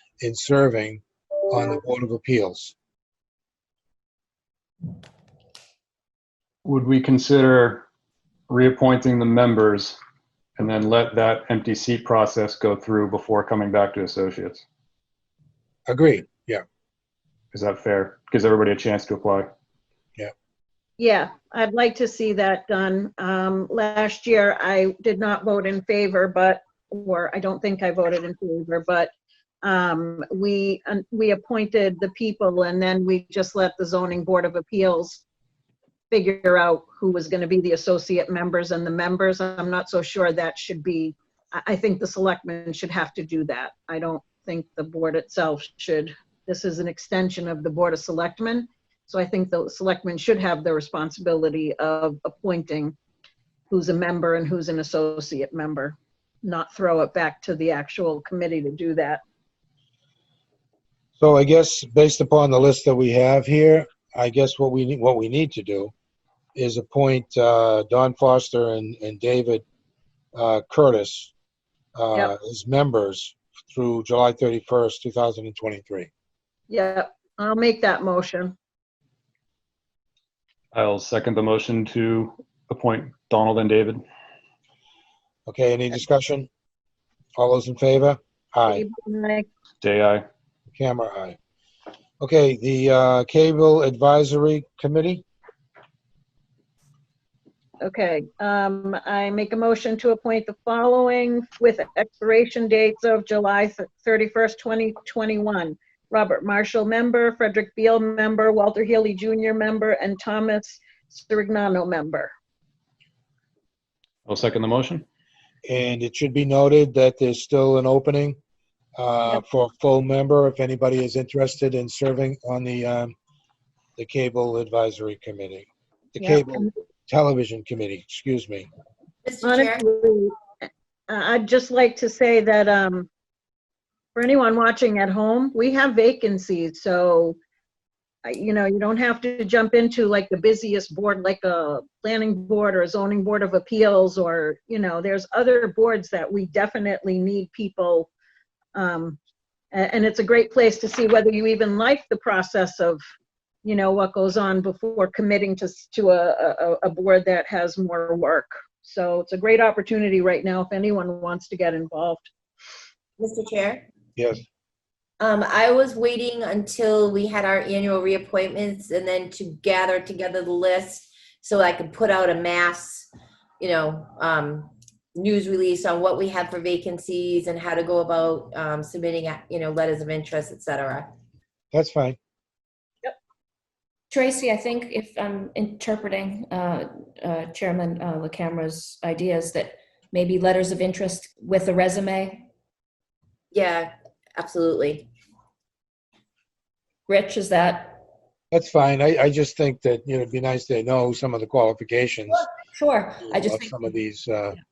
in serving on the Board of Appeals? Would we consider reappointing the members and then let that empty seat process go through before coming back to associates? Agreed, yeah, Is that fair? Gives everybody a chance to apply. Yeah, I'd like to see that done. Um, last year, I did not vote in favor, but, or I don't think I voted in favor, but, um, we, um, we appointed the people and then we just let the zoning board of appeals figure out who was gonna be the associate members and the members. I'm not so sure that should be, I, I think the selectmen should have to do that. I don't think the board itself should. This is an extension of the board of selectmen. So I think the selectmen should have the responsibility of appointing who's a member and who's an associate member, not throw it back to the actual committee to do that. so I guess based upon the list that we have here, I guess what we, need what we need to do is appoint uh, Don Foster and, and David uh, Curtis uh, as members through July 31st, 2023. Yep, I'll make that motion. I'll second the motion to appoint Donald and David. Okay, any discussion? All those in favor? Aye. Like, Day I. Camera, aye. Okay, the uh, Cable Advisory Committee, Okay, um, I make a motion to appoint the following with expiration dates of July thirty-first, twenty twenty-one. Robert Marshall, member, Frederick Beal, member, Walter Healy Jr., member, and Thomas Sirignano, member. I'll second the motion. and it should be noted that there's still an opening uh, for a full member if anybody is interested in serving on the, um, the Cable Advisory Committee. The Yeah, Cable Television Committee, excuse me. Mr. Chair, Honestly, I- I'd just like to say that um, for anyone watching at home, we have vacancies, so, I- you know, you don't have to jump into like the busiest board, like a planning board or a zoning board of appeals, or, you know, there's other boards that we definitely need people. um, a- And it's a great place to see whether you even like the process of, you know, what goes on before committing to, s- to a, a- a, a board that has more work. So it's a great opportunity right now if anyone wants to get involved. Mr. Chair, Yes, um, I was waiting until we had our annual reappointments and then to gather together the list so I could put out a mass, you know, um, news release on what we have for vacancies and how to go about, um, submitting, uh, you know, letters of interest, et cetera. that's fine. Tracy, I think if I'm interpreting uh, uh, Chairman uh, LaCamera's ideas, that maybe letters of interest with a resume. Yeah, absolutely. Rich, is that? That's fine. I, I just think that, you know, it'd be nice to know some of the qualifications Sure. I just of think some of these, uh,